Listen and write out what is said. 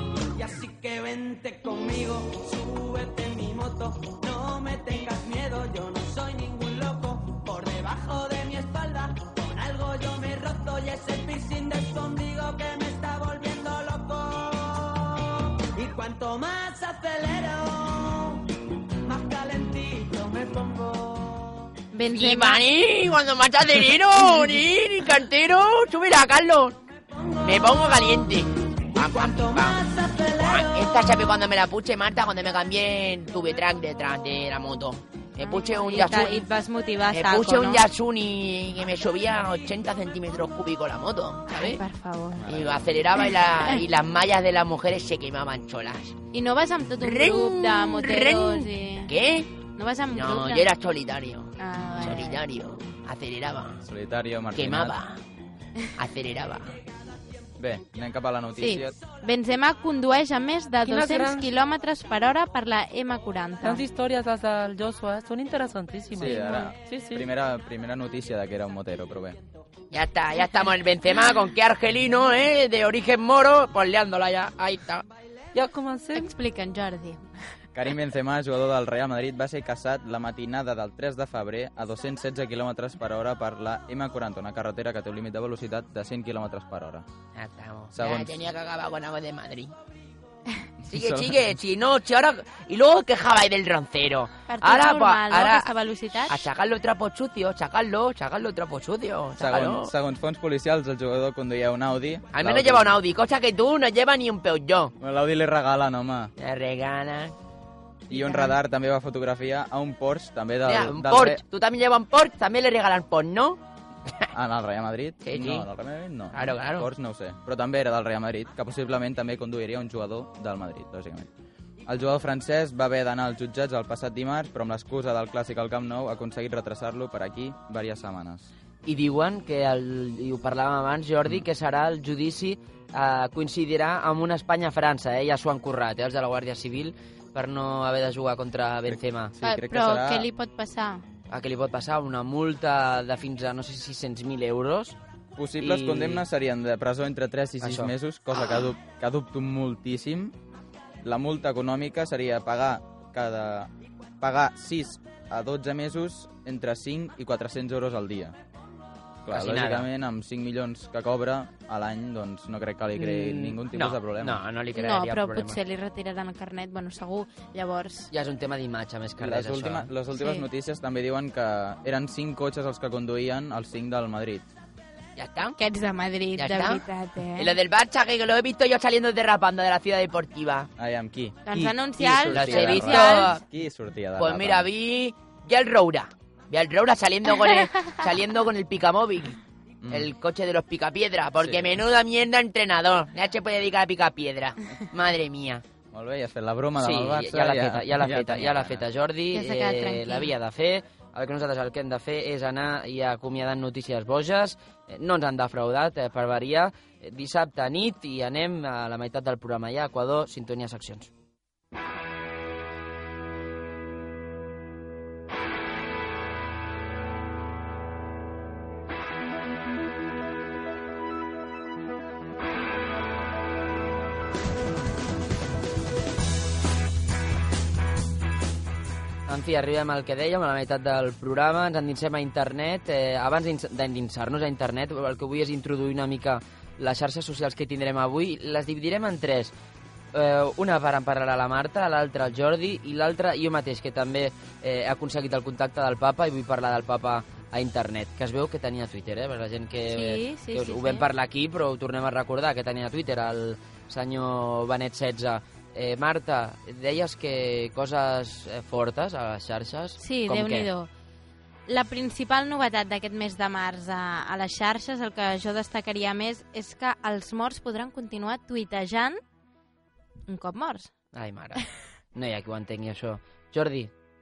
Y así que vente conmigo, súbete en mi moto. No me tengas miedo, yo no soy ningún loco. Por debajo de mi espalda, con algo yo me he roto. Y ese piercing de escondido que me está volviendo loco. Y cuanto más acelero, más calentito me pongo. Y Mani, cuando más dinero, ni, ni eh, cantero, súbela, Carlos. Me pongo caliente. Pam, pam, pam. Pam. Esta chape cuando me la puse, Marta, cuando me cambié el tube track detrás de la moto. Me puse eh, un I, ta- I Yasuni. et vas motivar Me saco, puse no? un Yasuni que me subía a 80 centímetros cúbicos la moto, Ai, ¿sabes? per favor. Y aceleraba y, la- y las mallas de las mujeres se quemaban solas. I no vas amb tot un Ring, grup de moteros i... ¿Qué? No vas amb No, grup de... yo era solitario. Ah, vale. Solitario. Aceleraba. Solitario, marginat. Quemava. Acelerava. Bé, anem cap a la Sí. notícia. Benzema condueix a més de Quines 200 grans- km per hora per la M40. Grans històries les del Joshua, eh? són interessantíssimes. Sí, ara, Sí, sí. Primera, primera notícia de que era un motero, però bé. Ya está, ya estamos el Benzema con qué argelino, ¿eh? De origen moro, pues liándola ya. Ahí está. Ja comencem. Explica'ns, Jordi. Karim Benzema, jugador del Real Madrid, va ser caçat la matinada del 3 de febrer a 216 km per hora per la M40, una carretera que té un límit de velocitat de 100 km per hora. Ya estamos. Ya Segons- tenía que acabar con algo de Madrid. Sigue, Segons- sigue, si no, si ahora... Y luego os quejabais del roncero. Per tu Ahora, normal, pues, no? ahora, Aquesta velocitat. a sacarlo trapos sucios, sacarlo, sacarlo trapos sucios, sacarlo. Segons, segons fons policials, el jugador conduïa un Audi. Al menos lleva un Audi, cosa que tú no llevas ni un peugeot. Bueno, L'Audi li regalen, home. Te regala. I un radar també va fotografiar a un Porsche, també del... Mira, un del Porsche. Re- Tú también llevas un Porsche, también le regalan Porsche, ¿no? Ah, no, al Real Madrid? Sí, sí. No, al Real Madrid no. Claro, claro. Porsche no ho sé. Però també era del Real Madrid, que possiblement també conduiria un jugador del Madrid, lògicament. El jugador francès va haver d'anar als jutjats el passat dimarts, però amb l'excusa del clàssic al Camp Nou ha aconseguit retrasar-lo per aquí diverses setmanes. I diuen que, el, i ho parlàvem abans, Jordi, Mm. que serà el judici eh, coincidirà amb una Espanya-França, eh? Ja s'ho han currat, eh, els de la Guàrdia Civil, per no haver de jugar contra Benzema. Ah, Però què li pot passar? A què li pot passar? Una multa de fins a, no sé, 600.000 euros. Possibles I... condemnes serien de presó entre 3 i 6 Això. mesos, cosa que, dub que dubto moltíssim. La multa econòmica seria pagar cada pagar 6 a 12 mesos entre 5 i 400 euros al dia. Clar, Quasi nada. lògicament, amb 5 milions que cobra a l'any, doncs no crec que li creï Mm, ningú tipus no, de problema. no, no li No, però problema. potser li retiraran el carnet, bueno, segur. Llavors... Ja és un tema d'imatge més que res, Les, última, això. les últimes Sí. sí. notícies també diuen que eren 5 cotxes els que conduïen els 5 del Madrid. Ya está. Aquests de Madrid, Ja de està. veritat, eh? Y lo del Barça, que lo he visto yo saliendo derrapando de la ciudad deportiva. Ai, amb qui? Doncs qui, anunciar els qui sortia Los he de visto- Rapa? Qui sortia de Pues Rapa? mira, vi, vi al Roura. Vi al Roura saliendo con el, saliendo con el picamóvil. El coche de los picapiedra. Porque Sí. menuda mierda entrenador. Ya se puede dedicar a picapiedra. Madre mía. Molt bé, ja has fet la broma Sí, de la Barça. ja l'ha feta, ja l'ha feta, tenia ja l'ha ganes. feta, Jordi. Ja s'ha quedat eh, tranquil. L'havia de fer. El que nosaltres el que hem de fer és anar i acomiadant notícies boges. Eh, No ens han defraudat, eh, per variar. Eh, Dissabte nit i anem a la meitat del programa ja. Equador, sintonia seccions. En fi, arribem al que dèiem, a la meitat del programa, ens endinsem a internet. Eh, abans d'ins- d'endinsar-nos a internet, el que vull és introduir una mica les xarxes socials que tindrem avui les dividirem en tres. Eh, una per en parlar a la Marta, l'altra al Jordi i l'altra jo mateix, que també eh, he aconseguit el contacte del papa i vull parlar del papa a internet, que es veu que tenia Twitter, eh? Per la gent que, Sí, sí, que us- sí, ho sí. vam parlar aquí, però ho tornem a recordar, que tenia Twitter el senyor Benet 16. Eh, Marta, deies que coses eh, fortes a les xarxes. Sí, com déu nhi què? La principal novetat d'aquest mes de març a, a les xarxes, el que jo destacaria més, és que els morts podran continuar tuitejant un cop morts. Ai, mare. No hi ha qui ho entengui, això. Jordi.